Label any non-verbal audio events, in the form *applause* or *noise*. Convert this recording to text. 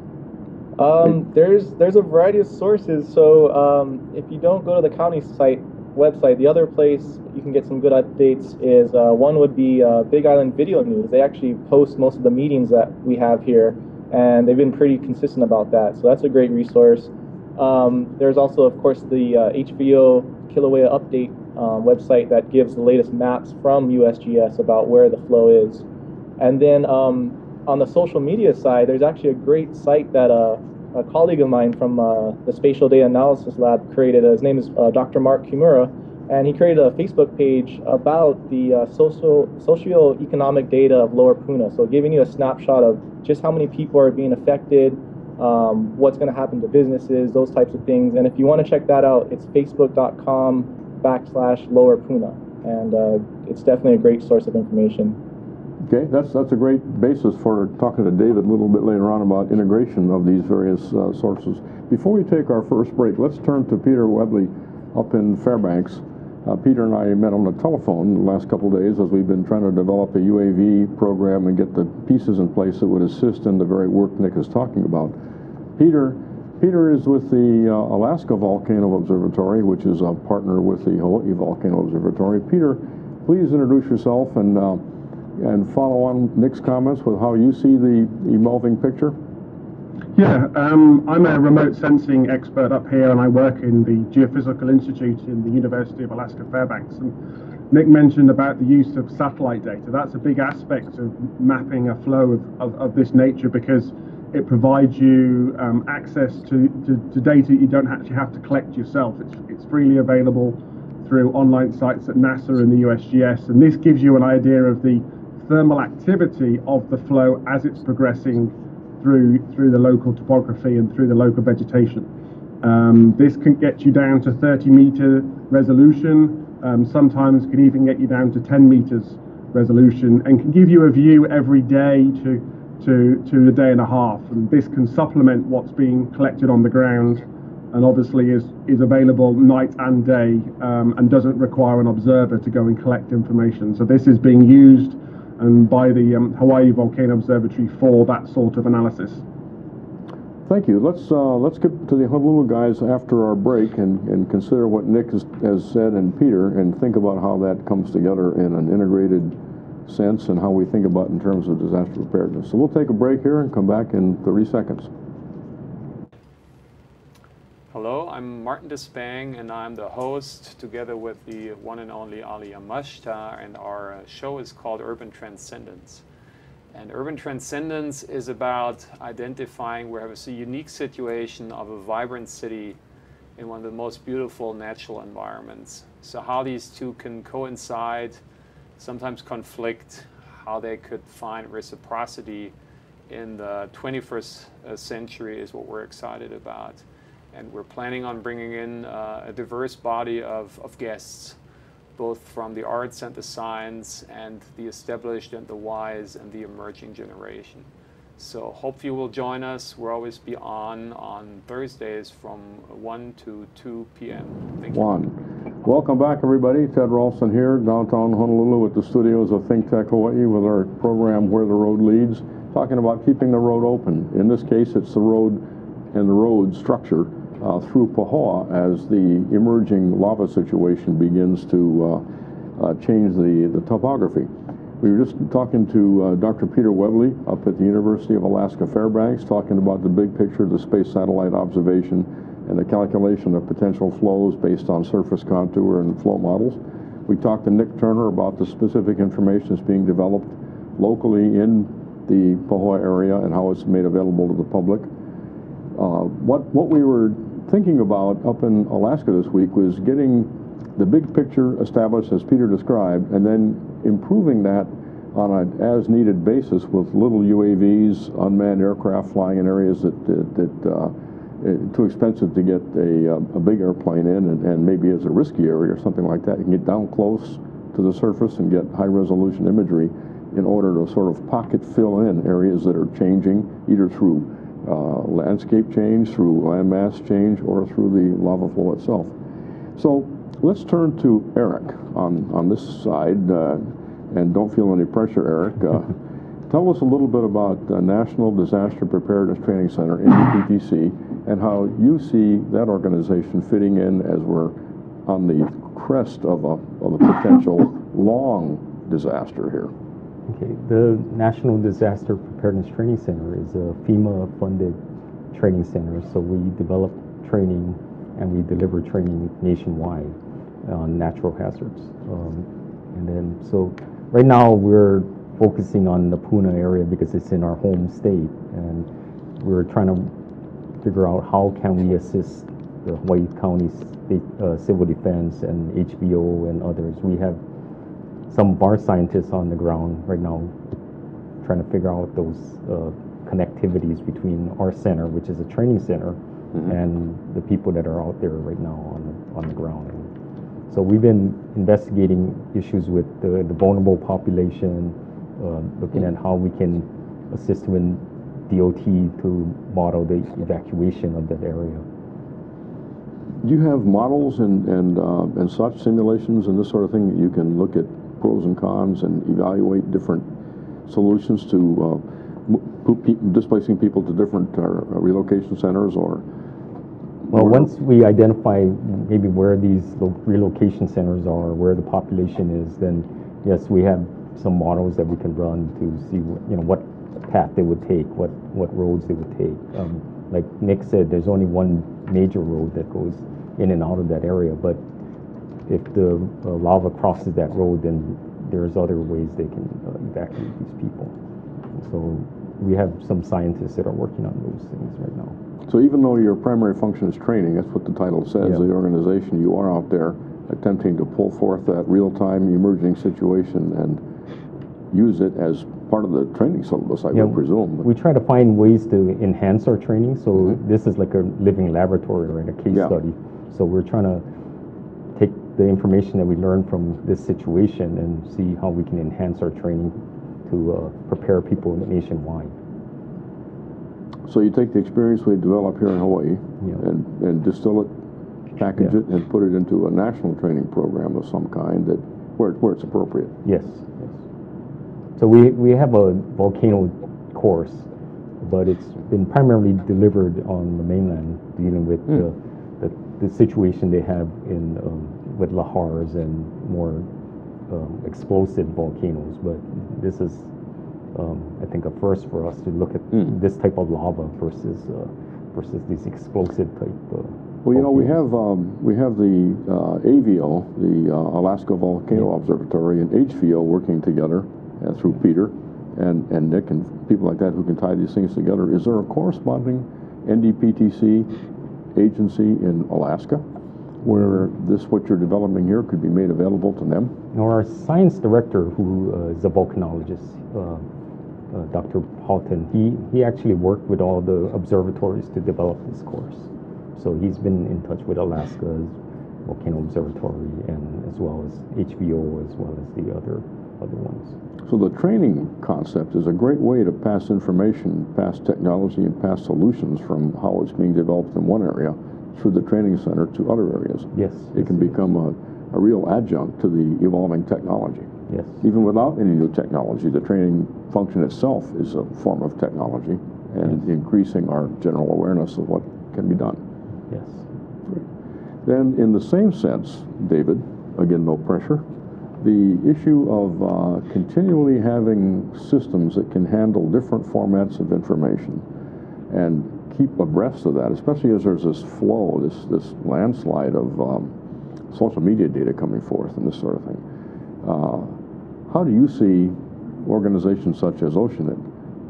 Um, there's there's a variety of sources. So um, if you don't go to the county site website, the other place you can get some good updates is uh, one would be uh, Big Island Video News. They actually post most of the meetings that we have here and they've been pretty consistent about that. So that's a great resource. Um, there's also, of course, the uh, HVO Kilauea update um, website that gives the latest maps from USGS about where the flow is. And then um, on the social media side, there's actually a great site that uh, a colleague of mine from uh, the Spatial Data Analysis Lab created. His name is uh, Dr. Mark Kimura, and he created a Facebook page about the uh, social socio-economic data of Lower Puna. So giving you a snapshot of just how many people are being affected, um, what's going to happen to businesses, those types of things. And if you want to check that out, it's facebook.com backslash Lower Puna, and uh, it's definitely a great source of information. Okay, that's that's a great basis for talking to David a little bit later on about integration of these various uh, sources. Before we take our first break, let's turn to Peter Webley up in Fairbanks. Uh, Peter and I met on the telephone the last couple days as we've been trying to develop a UAV program and get the pieces in place that would assist in the very work Nick is talking about. Peter, Peter is with the uh, Alaska Volcano Observatory, which is a partner with the Hawaii Volcano Observatory. Peter, please introduce yourself and uh, and follow on Nick's comments with how you see the evolving picture. Yeah, um, I'm a remote sensing expert up here, and I work in the Geophysical Institute in the University of Alaska Fairbanks. And Nick mentioned about the use of satellite data. That's a big aspect of mapping a flow of, of, of this nature because it provides you um, access to, to, to, data you don't actually have to collect yourself. It's, it's freely available through online sites at NASA and the USGS, and this gives you an idea of the thermal activity of the flow as it's progressing through through the local topography and through the local vegetation. Um, this can get you down to 30 meter resolution. Um, sometimes can even get you down to 10 meters resolution and can give you a view every day to to to a day and a half. And this can supplement what's being collected on the ground and obviously is is available night and day um, and doesn't require an observer to go and collect information. So this is being used and by the um, Hawaii Volcano Observatory for that sort of analysis. Thank you. Let's uh, let's get to the Honolulu guys after our break and, and consider what Nick has, has said and Peter and think about how that comes together in an integrated sense and how we think about in terms of disaster preparedness. So we'll take a break here and come back in 30 seconds. Hello, I'm Martin Despang, and I'm the host together with the one and only Ali Yamashita, and our show is called Urban Transcendence. And urban transcendence is about identifying where have a unique situation of a vibrant city in one of the most beautiful natural environments. So how these two can coincide, sometimes conflict, how they could find reciprocity in the 21st uh, century is what we're excited about. And we're planning on bringing in uh, a diverse body of, of guests, both from the arts and the science, and the established and the wise, and the emerging generation. So hope you will join us. We'll always be on on Thursdays from 1 to 2 p.m. Thank you. One. Welcome back, everybody. Ted Ralston here, downtown Honolulu at the studios of Think Tech Hawaii with our program Where the Road Leads, talking about keeping the road open. In this case, it's the road and the road structure uh, through Pahoa as the emerging lava situation begins to uh, uh, change the, the topography. We were just talking to uh, Dr. Peter Webley up at the University of Alaska Fairbanks, talking about the big picture, of the space satellite observation, and the calculation of potential flows based on surface contour and flow models. We talked to Nick Turner about the specific information that's being developed locally in the Pahoa area and how it's made available to the public. Uh, what, what we were thinking about up in Alaska this week was getting the big picture established as Peter described, and then improving that on an as-needed basis with little UAVs, unmanned aircraft flying in areas that, that, that uh, too expensive to get a, uh, a big airplane in, and, and, maybe as a risky area or something like that. You can get down close to the surface and get high-resolution imagery in order to sort of pocket fill in areas that are changing, either through uh, landscape change, through landmass change, or through the lava flow itself. So let's turn to Eric on, on this side. Uh, and don't feel any pressure, Eric. Uh, *laughs* tell us a little bit about the National Disaster Preparedness Training Center, NDPTC, and how you see that organization fitting in as we're on the crest of a, of a potential *laughs* long disaster here. Okay, the National Disaster Preparedness Training Center is a FEMA-funded training center, so we develop training and we deliver training nationwide on natural hazards. Um, and then, so right now we're focusing on the Puna area because it's in our home state, and we're trying to figure out how can we assist the Hawaii County State, uh, Civil Defense and HVO and others. We have some of our scientists on the ground right now trying to figure out those uh, connectivities between our center, which is a training center, mm-hmm. and the people that are out there right now on the, on the ground. So we've been investigating issues with the, the vulnerable population, uh, looking at how we can assist with DOT to model the evacuation of that area. Do you have models and and uh, and such simulations and this sort of thing that you can look at pros and cons and evaluate different solutions to uh, displacing people to different uh, relocation centers or well, once we identify maybe where these relocation centers are, where the population is, then yes, we have some models that we can run to see you know what path they would take, what what roads they would take. Um, like Nick said, there's only one major road that goes in and out of that area, but if the uh, lava crosses that road, then there's other ways they can uh, evacuate these people. So we have some scientists that are working on those things right now. So even though your primary function is training, that's what the title says, the organization, you are out there attempting to pull forth that real-time emerging situation and use it as part of the training syllabus, I yeah, would presume. We try to find ways to enhance our training. So mm -hmm. this is like a living laboratory, right? A case yeah. study. So we're trying to take the information that we learn from this situation and see how we can enhance our training to uh, prepare people nationwide. So you take the experience we develop here in Hawaii yeah. and, and distill it, package it, and put it into a national training program of some kind that where, where it's appropriate. Yes. yes. So we, we have a volcano course, but it's been primarily delivered on the mainland, dealing with mm. the, the, the, situation they have in um, with lahars and more um, explosive volcanoes. But this is um, I think, a first for us to look at mm. this type of lava versus uh, versus these explosive type. Uh, well, you know, we have um, we have the uh, AVO, the uh, Alaska Volcano yeah. Observatory, and HVO working together uh, through Peter and and Nick and people like that who can tie these things together. Is there a corresponding NDPTC agency in Alaska? where this, what you're developing here, could be made available to them? Our science director, who uh, is a volcanologist, uh, uh, Dr. Halton, he, he actually worked with all the observatories to develop this course. So he's been in touch with Alaska's Volcano Observatory and as well as HVO as well as the other other ones. So the training concept is a great way to pass information, pass technology, and pass solutions from how it's being developed in one area through the training center to other areas. Yes. It can become a, a real adjunct to the evolving technology. Yes. Even without any new technology, the training function itself is a form of technology and Yes. increasing our general awareness of what can be done. Yes. Then, in the same sense, David, again, no pressure, the issue of uh, continually having systems that can handle different formats of information and keep abreast of that, especially as there's this flow, this, this landslide of um, social media data coming forth and this sort of thing. Uh, how do you see organizations such as Oceanit